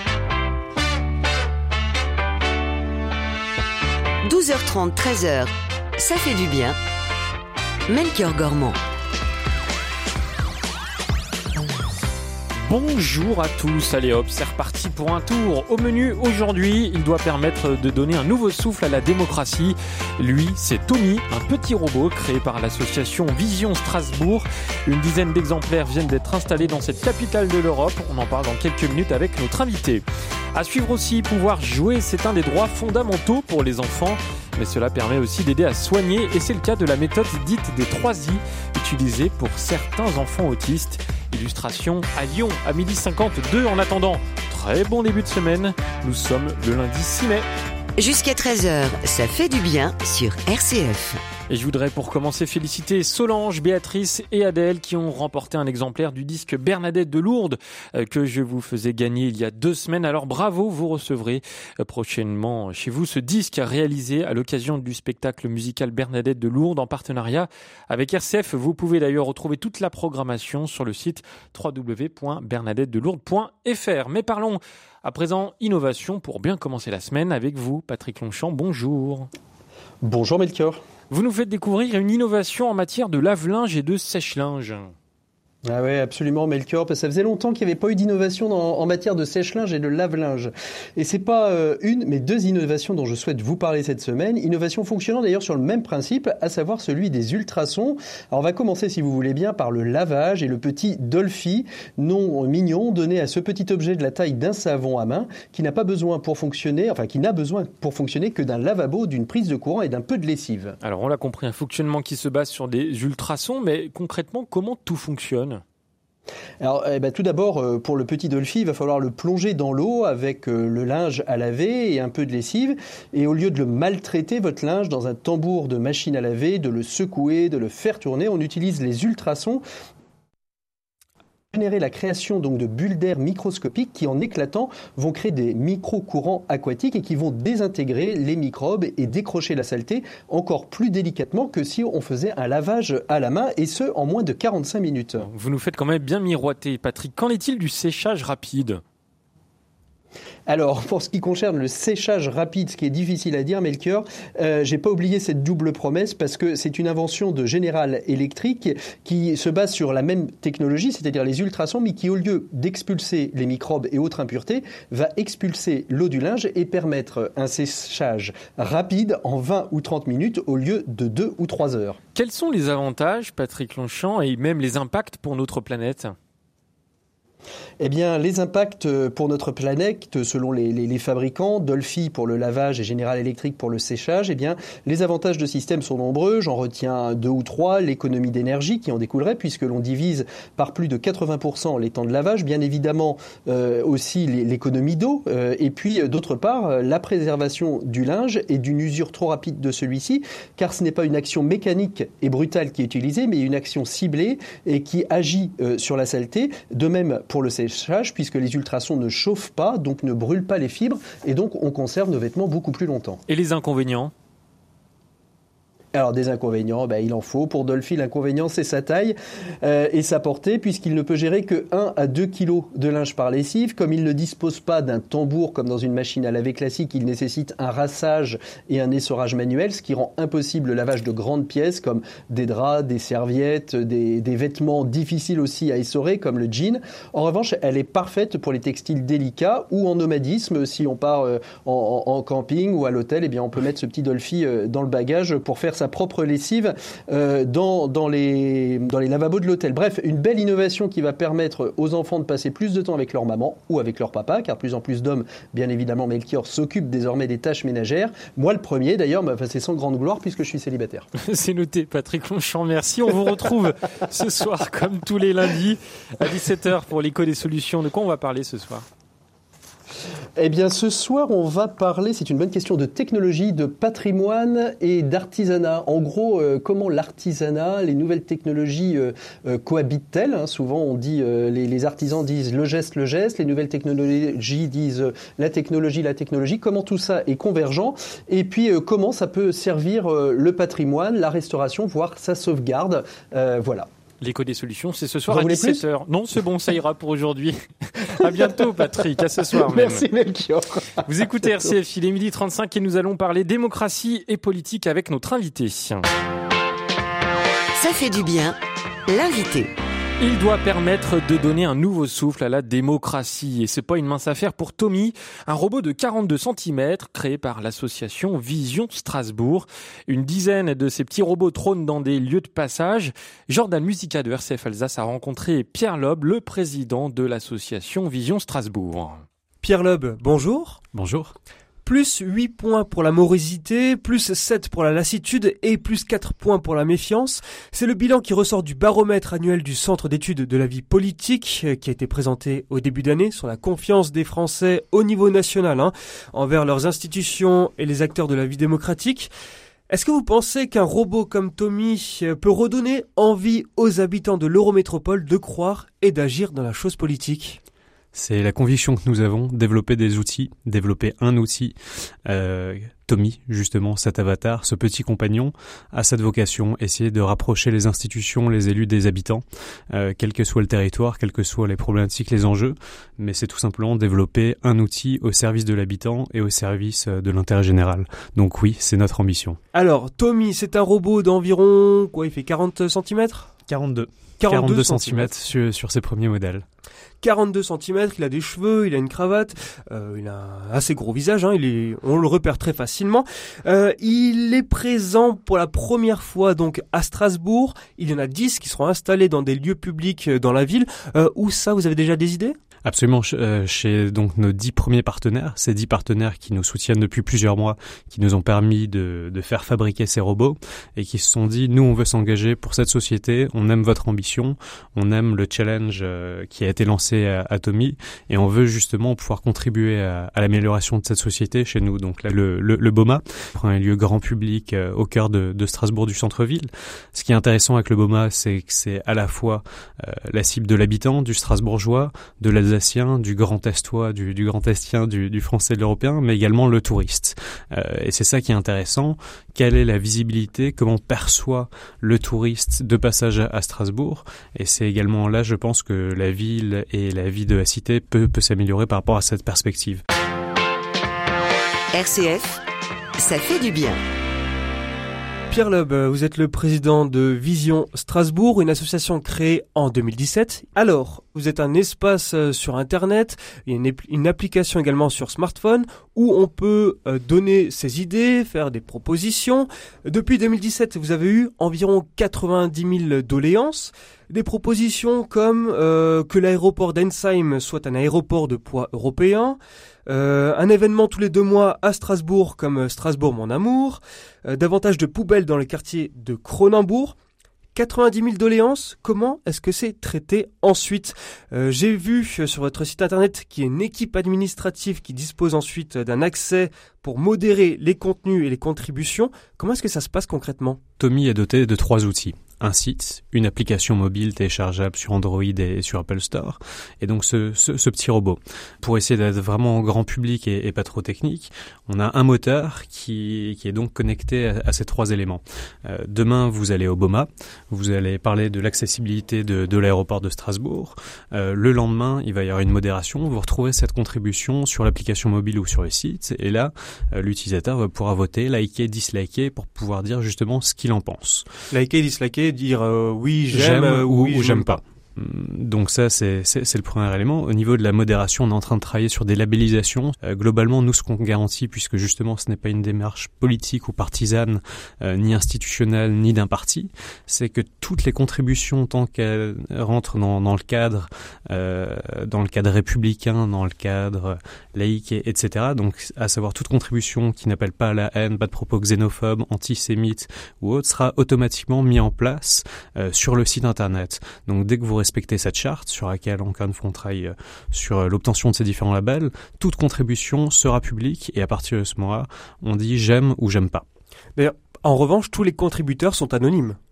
12h30, 13h, ça fait du bien. Melchior Gormand. Bonjour à tous, allez hop, c'est reparti pour un tour. Au menu aujourd'hui, il doit permettre de donner un nouveau souffle à la démocratie. Lui, c'est Tommy, un petit robot créé par l'association Vision Strasbourg. Une dizaine d'exemplaires viennent d'être installés dans cette capitale de l'Europe. On en parle dans quelques minutes avec notre invité. À suivre aussi, pouvoir jouer, c'est un des droits fondamentaux pour les enfants mais cela permet aussi d'aider à soigner et c'est le cas de la méthode dite des 3 I utilisée pour certains enfants autistes. Illustration à Lyon à 12h52 en attendant. Très bon début de semaine, nous sommes le lundi 6 mai. Jusqu'à 13h, ça fait du bien sur RCF. Et je voudrais pour commencer féliciter Solange, Béatrice et Adèle qui ont remporté un exemplaire du disque Bernadette de Lourdes euh, que je vous faisais gagner il y a deux semaines. Alors bravo, vous recevrez euh, prochainement chez vous ce disque réalisé à l'occasion du spectacle musical Bernadette de Lourdes en partenariat avec RCF. Vous pouvez d'ailleurs retrouver toute la programmation sur le site www.bernadettedelourdes.fr. Mais parlons à présent innovation pour bien commencer la semaine avec vous, Patrick Longchamp. Bonjour. Bonjour Melchior. Vous nous faites découvrir une innovation en matière de lave-linge et de sèche-linge. Ah ouais, absolument, Melchior, parce que ça faisait longtemps qu'il n'y avait pas eu d'innovation en matière de sèche-linge et de lave-linge. Et c'est pas euh, une, mais deux innovations dont je souhaite vous parler cette semaine. Innovation fonctionnant d'ailleurs sur le même principe, à savoir celui des ultrasons. Alors on va commencer, si vous voulez bien, par le lavage et le petit Dolphy, nom mignon donné à ce petit objet de la taille d'un savon à main, qui n'a pas besoin pour fonctionner, enfin qui n'a besoin pour fonctionner que d'un lavabo, d'une prise de courant et d'un peu de lessive. Alors on l'a compris, un fonctionnement qui se base sur des ultrasons, mais concrètement, comment tout fonctionne? Alors, eh ben, tout d'abord, euh, pour le petit Dolphy, il va falloir le plonger dans l'eau avec euh, le linge à laver et un peu de lessive. Et au lieu de le maltraiter, votre linge, dans un tambour de machine à laver, de le secouer, de le faire tourner, on utilise les ultrasons générer la création donc de bulles d'air microscopiques qui, en éclatant, vont créer des micro-courants aquatiques et qui vont désintégrer les microbes et décrocher la saleté encore plus délicatement que si on faisait un lavage à la main et ce en moins de 45 minutes. Vous nous faites quand même bien miroiter, Patrick. Qu'en est-il du séchage rapide? Alors, pour ce qui concerne le séchage rapide, ce qui est difficile à dire, Melchior, euh, j'ai pas oublié cette double promesse parce que c'est une invention de General Electric qui se base sur la même technologie, c'est-à-dire les ultrasons, mais qui, au lieu d'expulser les microbes et autres impuretés, va expulser l'eau du linge et permettre un séchage rapide en 20 ou 30 minutes au lieu de 2 ou 3 heures. Quels sont les avantages, Patrick Longchamp, et même les impacts pour notre planète? Eh bien, les impacts euh, pour notre planète, selon les, fabricants, Dolphy pour le lavage et General Electric pour le séchage, eh bien, les avantages de système sont nombreux. J'en retiens deux ou trois. L'économie d'énergie qui en découlerait, puisque l'on divise par plus de 80% les temps de lavage. Bien évidemment, euh, aussi l'économie d'eau. Euh, et puis, d'autre part, la préservation du linge et d'une usure trop rapide de celui-ci, car ce n'est pas une action mécanique et brutale qui est utilisée, mais une action ciblée et qui agit sur la saleté. De même, le séchage, puisque les ultrasons ne chauffent pas, donc ne brûlent pas les fibres, et donc on conserve nos vêtements beaucoup plus longtemps. Et les inconvénients? Alors des inconvénients, ben, il en faut. Pour Dolphy, l'inconvénient c'est sa taille euh, et sa portée puisqu'il ne peut gérer que 1 à 2 kg de linge par lessive. Comme il ne dispose pas d'un tambour comme dans une machine à laver classique, il nécessite un rassage et un essorage manuel, ce qui rend impossible le lavage de grandes pièces comme des draps, des serviettes, des, vêtements difficiles aussi à essorer comme le jean. En revanche, elle est parfaite pour les textiles délicats ou en nomadisme. Si on part euh, en, camping ou à l'hôtel, eh bien on peut mettre ce petit Dolphy euh, dans le bagage pour faire sa propre lessive euh, dans, dans, les, dans les lavabos de l'hôtel. Bref, une belle innovation qui va permettre aux enfants de passer plus de temps avec leur maman ou avec leur papa, car plus en plus d'hommes, bien évidemment, Melchior s'occupe désormais des tâches ménagères. Moi, le premier, d'ailleurs, c'est sans grande gloire puisque je suis célibataire. c'est noté, Patrick Longchamp, merci. On vous retrouve ce soir, comme tous les lundis, à 17h pour l'écho des solutions. De quoi on va parler ce soir? Eh bien, ce soir, on va parler, c'est une bonne question, de technologie, de patrimoine et d'artisanat. En gros, euh, comment l'artisanat, les nouvelles technologies euh, euh, cohabitent-elles hein? Souvent, on dit, les, les, artisans disent le geste, le geste, les nouvelles technologies disent la technologie, la technologie. Comment tout ça est convergent? Et puis, comment ça peut servir le patrimoine, la restauration, voire sa sauvegarde? Voilà. L'écho des solutions, c'est ce soir à 17h. Non, c'est bon, ça ira pour aujourd'hui. à bientôt, Patrick. À ce soir même. Merci, Melchior. Vous écoutez RCF, il est midi 35 et nous allons parler démocratie et politique avec notre invité. Ça fait du bien, l'invité. Il doit permettre de donner un nouveau souffle à la démocratie. Et c'est pas une mince affaire pour Tommy, un robot de 42 cm créé par l'association Vision Strasbourg. Une dizaine de ces petits robots trônent dans des lieux de passage. Jordan Musica de RCF Alsace a rencontré Pierre Loeb, le président de l'association Vision Strasbourg. Pierre Loeb, bonjour. Bonjour plus 8 points pour la morosité, plus 7 pour la lassitude et plus 4 points pour la méfiance. C'est le bilan qui ressort du baromètre annuel du Centre d'études de la vie politique euh, qui a été présenté au début d'année sur la confiance des Français au niveau national hein, envers leurs institutions et les acteurs de la vie démocratique. Est-ce que vous pensez qu'un robot comme Tommy euh, peut redonner envie aux habitants de l'Eurométropole de croire et d'agir dans la chose politique? C'est la conviction que nous avons, développer des outils, développer un outil. Euh, Tommy, justement, cet avatar, ce petit compagnon, a cette vocation, essayer de rapprocher les institutions, les élus des habitants, euh, quel que soit le territoire, quels que soient les problématiques, les enjeux, mais c'est tout simplement développer un outil au service de l'habitant et au service euh, de l'intérêt général. Donc oui, c'est notre ambition. Alors, Tommy, c'est un robot d'environ, quoi, il fait 40 cm 42. 42, cm sur, sur ses premiers modèles. 42 cm, il a des cheveux, il a une cravate, euh, il a un assez gros visage, hein, il est, on le repère très facilement. Euh, il est présent pour la première fois donc à Strasbourg. Il y en a 10 qui seront installés dans des lieux publics euh, dans la ville. où ça, vous avez déjà des idées? Absolument, euh, chez donc nos dix premiers partenaires, ces dix partenaires qui nous soutiennent depuis plusieurs mois, qui nous ont permis de, de faire fabriquer ces robots et qui se sont dit nous on veut s'engager pour cette société, on aime votre ambition, on aime le challenge euh, qui a été lancé à, à, Tommy et on veut justement pouvoir contribuer à, à l'amélioration de cette société chez nous. Donc là, le, le, le BOMA prend un lieu grand public euh, au cœur de, de Strasbourg du centre-ville. Ce qui est intéressant avec le BOMA, c'est que c'est à la fois la cible de l'habitant, du Strasbourgeois, de la du grand estois, du, grand estien, du, du, français, de l'européen, mais également le touriste. Euh, et c'est ça qui est intéressant. Quelle est la visibilité? Comment perçoit le touriste de passage à Strasbourg? Et c'est également là, je pense, que la ville et la vie de la cité peut, peut s'améliorer par rapport à cette perspective. RCF, ça fait du bien. Pierre Loeb, vous êtes le président de Vision Strasbourg, une association créée en 2017. Alors, vous êtes un espace euh, sur Internet, une, application également sur smartphone où on peut euh, donner ses idées, faire des propositions. Depuis 2017, vous avez eu environ 90 000 doléances. Des propositions comme euh, que l'aéroport d'Ensheim soit un aéroport de poids européen, euh, un événement tous les deux mois à Strasbourg comme Strasbourg mon amour, davantage de poubelles dans le quartier de Cronenbourg. 90 000 doléances, comment est-ce que c'est traité ensuite euh, J'ai vu sur votre site internet qu'il y a une équipe administrative qui dispose ensuite d'un accès pour modérer les contenus et les contributions. Comment est-ce que ça se passe concrètement? Tommy est doté de trois outils un site, une application mobile téléchargeable sur Android et sur Apple Store, et donc ce, petit robot. Pour essayer d'être vraiment grand public et, pas trop technique, on a un moteur qui, est donc connecté à, ces trois éléments. Euh, demain, vous allez au BOMA, vous allez parler de l'accessibilité de, l'aéroport de Strasbourg. Euh, le lendemain, il va y avoir une modération, vous retrouvez cette contribution sur l'application mobile ou sur le site, et là, euh, l'utilisateur va pouvoir voter, liker, disliker pour pouvoir dire justement ce qu'il en pense. Liker, dire euh, oui j'aime ou, ou j'aime pas. Mm, donc ça, c'est le premier élément. Au niveau de la modération, on est en train de travailler sur des labellisations. Euh, globalement, nous, ce qu'on garantit, puisque justement ce n'est pas une démarche politique ou partisane, euh, ni institutionnelle, ni d'un parti, c'est que toutes les contributions, tant qu'elles rentrent dans, dans, le cadre, euh, dans le cadre républicain, dans le cadre laïque, etc., donc à savoir toute contribution qui n'appelle pas à la haine, pas de propos xénophobes, antisémites ou autres, sera automatiquement mis en place sur le site internet. Donc dès que vous respecter cette charte sur laquelle encore une fois on travaille euh, sur euh, l'obtention de ces différents labels, toute contribution sera publique et à partir de ce moment-là, on dit j'aime ou j'aime pas. En revanche, tous les contributeurs sont anonymes.